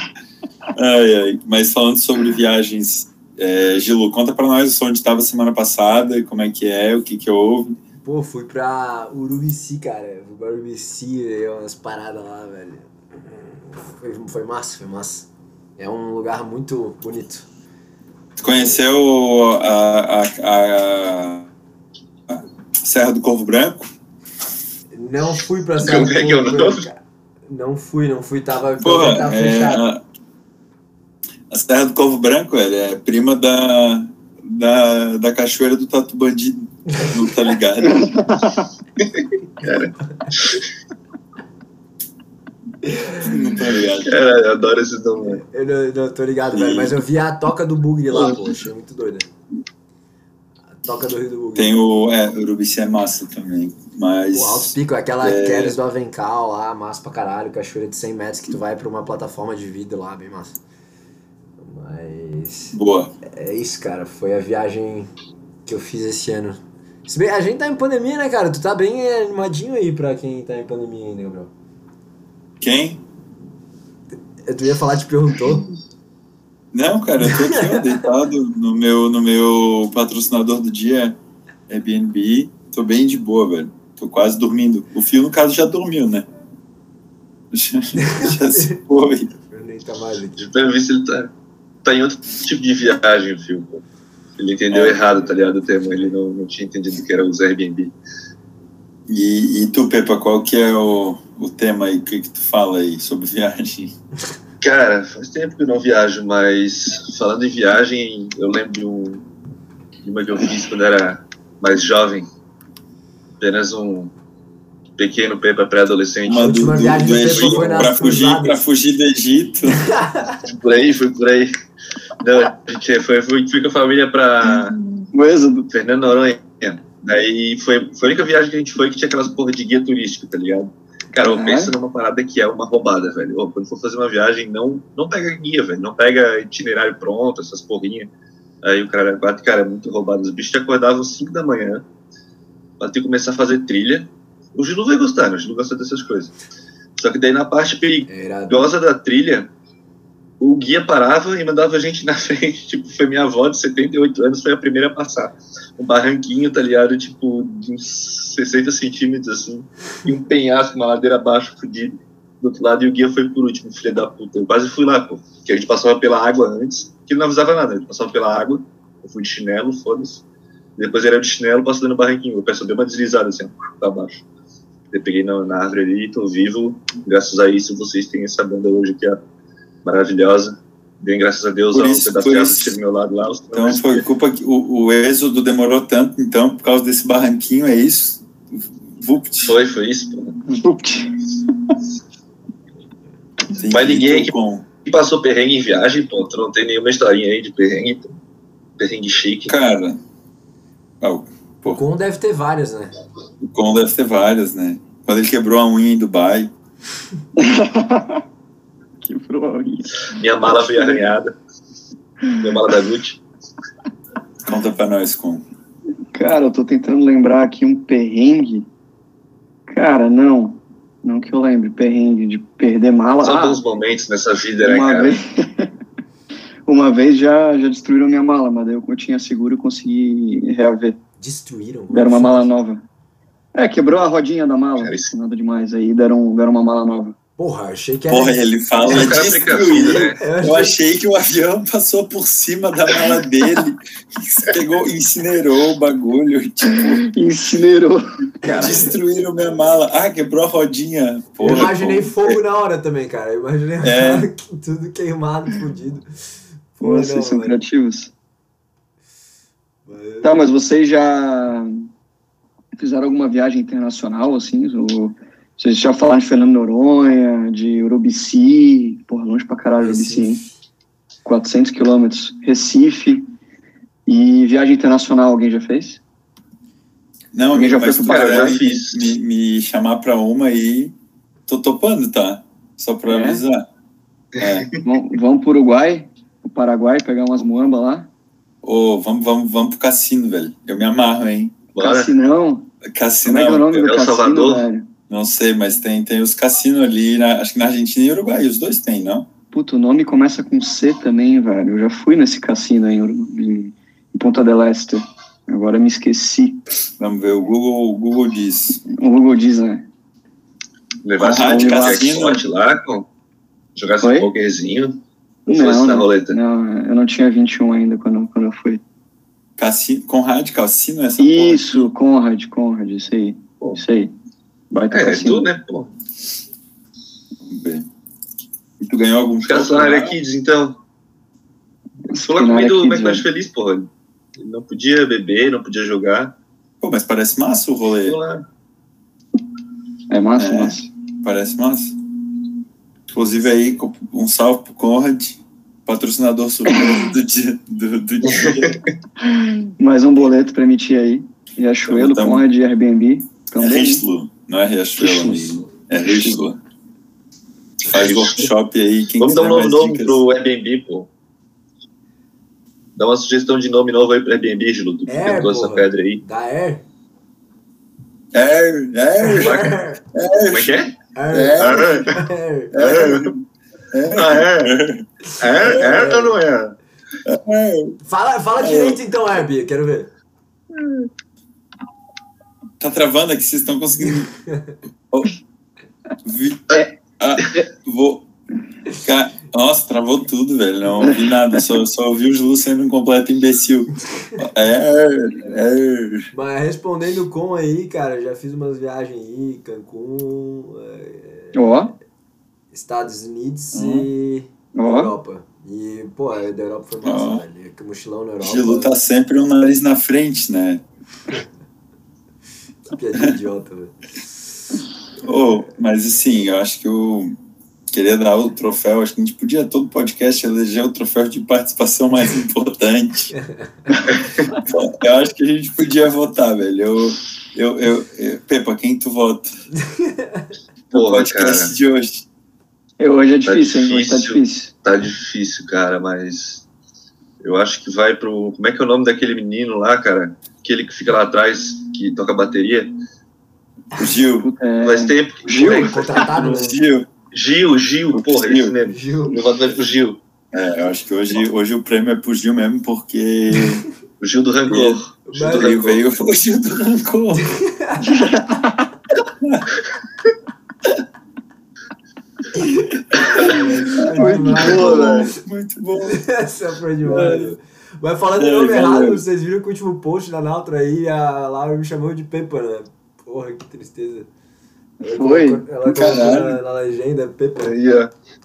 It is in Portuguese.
Ai, ai. Mas falando sobre viagens, é, Gilu, conta pra nós onde estava semana passada, como é que é, o que que houve. Pô, fui pra Urubici, cara. Fui pra Urubici, dei umas paradas lá, velho. Foi, foi massa, foi massa. É um lugar muito bonito. Tu conheceu a, a, a- a Serra do Corvo Branco? Não fui pra Como é que é o Corvo, nome? cara. Não fui, não fui, tava, Porra, tava é, fechado. a, a Serra do Corvo Branco velho, é prima da, da, da Cachoeira do Tatu Bandido. Não tá ligado? Não tá ligado. Cara, É, eu adoro esses nomes. Eu não, não tô ligado, velho, mas eu vi a toca do Bugre lá, pô. Achei muito doido. A toca do Rio do Bugre. Tem o. É, Urubici é massa também. O Alto Mas. Pico, aquela É. Queres do Avencal lá, massa pra caralho, cachoeira de 100 metros que tu vai pra uma plataforma de vidro lá, bem massa. Mas Boa. é isso, cara, foi a viagem que eu fiz esse ano. Se bem, a gente tá em pandemia, né, cara? Tu tá bem é, animadinho aí pra quem tá em pandemia ainda, Gabriel. Quem? Eu- Tu ia falar, te perguntou. Não, cara, eu tô aqui ó, deitado no meu, no meu patrocinador do dia, Airbnb. Tô bem de boa, velho. Tô quase dormindo. O Fio, no caso, já dormiu, né? Já, já se foi. Eu nem tá mais aqui. Pra ver se ele tá, tá em outro tipo de viagem, filho. Ele entendeu é. errado, tá ligado? O termo. Ele não, não tinha entendido que era os Airbnb. E, e tu, Pepa, qual que é o, o tema aí? O que, que tu fala aí sobre viagem? Cara, faz tempo que eu não viajo, mas falando em viagem, eu lembro de, um, de uma que eu fiz quando era mais jovem. Apenas um pequeno Pepa pré-adolescente. Uma do, do, do, do Egito, pra fugir, pra fugir do Egito. por aí, foi por aí. Não, a gente foi, foi, fui com a família pra o êxodo. Fernando Noronha. Daí foi, foi a única viagem que a gente foi que tinha aquelas porra de guia turística, tá ligado? Cara, eu é. penso numa parada que é uma roubada, velho. Ô, quando for fazer uma viagem, não, não pega guia, velho. Não pega itinerário pronto, essas porrinhas. Aí o cara era quatro, cara, é muito roubado. Os bichos te acordavam 5 da manhã pra tu começar a fazer trilha. O Gilu vai gostar, né? O Gilu gosta dessas coisas. Só que daí na parte É, perigosa da trilha, o guia parava e mandava a gente na frente. Tipo, foi minha avó de 78 anos, foi a primeira a passar. Um barranquinho, tá ligado? Tipo, de uns 60 centímetros, assim. E um penhasco, uma ladeira abaixo, fudido. Do outro lado, e o guia foi por último, filho da puta. Eu quase fui lá, pô. Que a gente passava pela água antes, que ele não avisava nada. A gente passava pela água, eu fui de chinelo, foda-se. Depois era de chinelo, passando no barranquinho. Eu peço, deu uma deslizada, assim, pra baixo. Eu peguei na, na árvore ali, tô vivo. Graças a isso, vocês têm essa banda hoje que é maravilhosa. Bem, graças a Deus, por isso, a Pedra que do meu lado lá. Então foi culpa que o, o, êxodo demorou tanto, então, por causa desse barranquinho, é isso? Vupt. Foi, foi isso. Vupt. Mas ninguém um que, que passou perrengue em viagem, pô. Tu não tem nenhuma historinha aí de perrengue, pô. Perrengue chique. Cara. Oh, pô. O Con deve ter várias, né? O Con deve ter várias, né? Quando ele quebrou a unha em Dubai. Minha Ah, mala foi arranhada. Minha mala da Gucci. Conta pra nós, com. Cara, eu tô tentando lembrar aqui um perrengue. Cara, não. Não que eu lembre, perrengue de perder mala. Só bons ah, momentos nessa vida, né, cara? Vez... uma vez já, já destruíram minha mala, mas daí eu tinha seguro e consegui reaver. Destruíram? Deram uma mala nova. É, quebrou a rodinha da mala. Cara, isso... Nada demais. Aí deram, deram uma mala nova. Porra, achei que era. Porra, ele fala é assim, destruído, né? Eu achei que o avião passou por cima da mala dele, pegou, incinerou o bagulho. Tipo, incinerou. Cara. Destruíram minha mala. Ah, quebrou a rodinha. Porra, eu imaginei porra. fogo na hora também, cara. Eu imaginei é. tudo queimado, fodido. Vocês não, é. são mano. criativos. Mas... Tá, mas vocês já fizeram alguma viagem internacional, assim? Ou... Vocês já falaram de Fernando Noronha, de Urubici, porra, longe pra caralho Recife. Urubici, hein? 400 quilômetros. Recife. E viagem internacional, alguém já fez? Não, alguém já foi pro Paraná? Já fiz. Me, me chamar pra uma e tô topando, tá? Só pra é. avisar. É. Vão, vamos pro Uruguai, pro Paraguai, pegar umas muamba lá. Ô, oh, vamos, vamos, vamos pro cassino, velho. Eu me amarro, hein? Bora. Cassinão? Cassinão. Como é que é o nome do cassino, Salvador? velho? Não sei, mas tem, tem os cassinos ali, na, acho que na Argentina e Uruguai, os dois tem, não? Puta, o nome começa com C também, velho. Eu já fui nesse cassino em, em, em Ponta del Este. Agora me esqueci. Vamos ver, o Google, o Google diz. O Google diz, né? Levasse um de cassino lá, com... jogasse Oi? um pokerzinho. Não, tá não fosse não, na roleta. né? Não, eu não tinha 21 ainda quando, quando eu fui. Cassino, Conrad, Cassino, é essa Isso, porra. Conrad, Conrad, isso aí. Pô. Isso aí. Baita é, cassino. tu, né, pô? E tu ganhou algum Ficar só na área Kids, então. Foi lá comendo o McDonald's Feliz, porra. Ele não podia beber, não podia jogar. Pô, mas parece massa o rolê. É massa, é, massa. Parece massa. Inclusive aí, um salve pro Conrad, patrocinador surpresa do dia. Do, do dia. Mais um boleto pra emitir aí. Riachuelo, então, Conrad e Airbnb. Então, Então, Também. É Rieslo, não é Riachuelo, amigo. É Rieslo. Faz workshop aí. Quem Vamos dar um novo nome dicas? pro Airbnb, pô. Dá uma sugestão de nome novo aí pro Airbnb, Gilo. Tu Air, pegou essa pedra aí. Da Air. Air, Air. Air. Como é que é? Air. Air. tá Air. Air. Air. Air ou não é? Fala, fala direito então, Airbnb, quero ver. Tá travando aqui, vocês estão conseguindo. Oh. Vi... Ah, vou... Cara, nossa, travou tudo, velho. Não ouvi nada, só, só ouvi o Ju sendo um completo imbecil. É, é. Mas respondendo com aí, cara, já fiz umas viagens aí, Cancún, é, Ó, Estados Unidos Uhum. e ó. Europa. E, pô, a da Europa foi massa, Ó. velho. Que mochilão na Europa. Gilu tá sempre um nariz na frente, né? Que piadinha idiota, velho. Oh, mas assim, eu acho que eu queria dar o troféu. Acho que a gente podia, todo podcast, eleger o troféu de participação mais importante. eu acho que a gente podia votar, velho. Eu, eu, eu, eu- Pepa, quem tu vota? no Porra, cara, podcast de hoje. Eu, hoje é Tá difícil, hein? Hoje tá difícil. difícil. tá difícil, cara, mas eu acho que vai pro. Como é que é o nome daquele menino lá, cara? Aquele que fica lá atrás, que toca bateria. O Gil. Puta, é. Faz tempo. que- Gil? Moleque, faz tempo. Contratado, O né? Gil. Gil, Gil, porra, Gil. esse mesmo. Gil. Meu voto vai pro Gil. É, eu acho que hoje, hoje o prêmio é pro Gil mesmo, porque O Gil do Rancor. O Gil do Mano, ele Rancor. veio o Gil do Rancor. Muito né? boa, mal. Muito bom. Essa foi demais. Mas falando É, o nome valeu. errado, vocês viram que o último post da Nautra aí, a Laura me chamou de Peppa, né? Porra, que tristeza. Ela Foi? colocou- Ela colocou Caralho. na, na legenda Peppa. Aí, ó.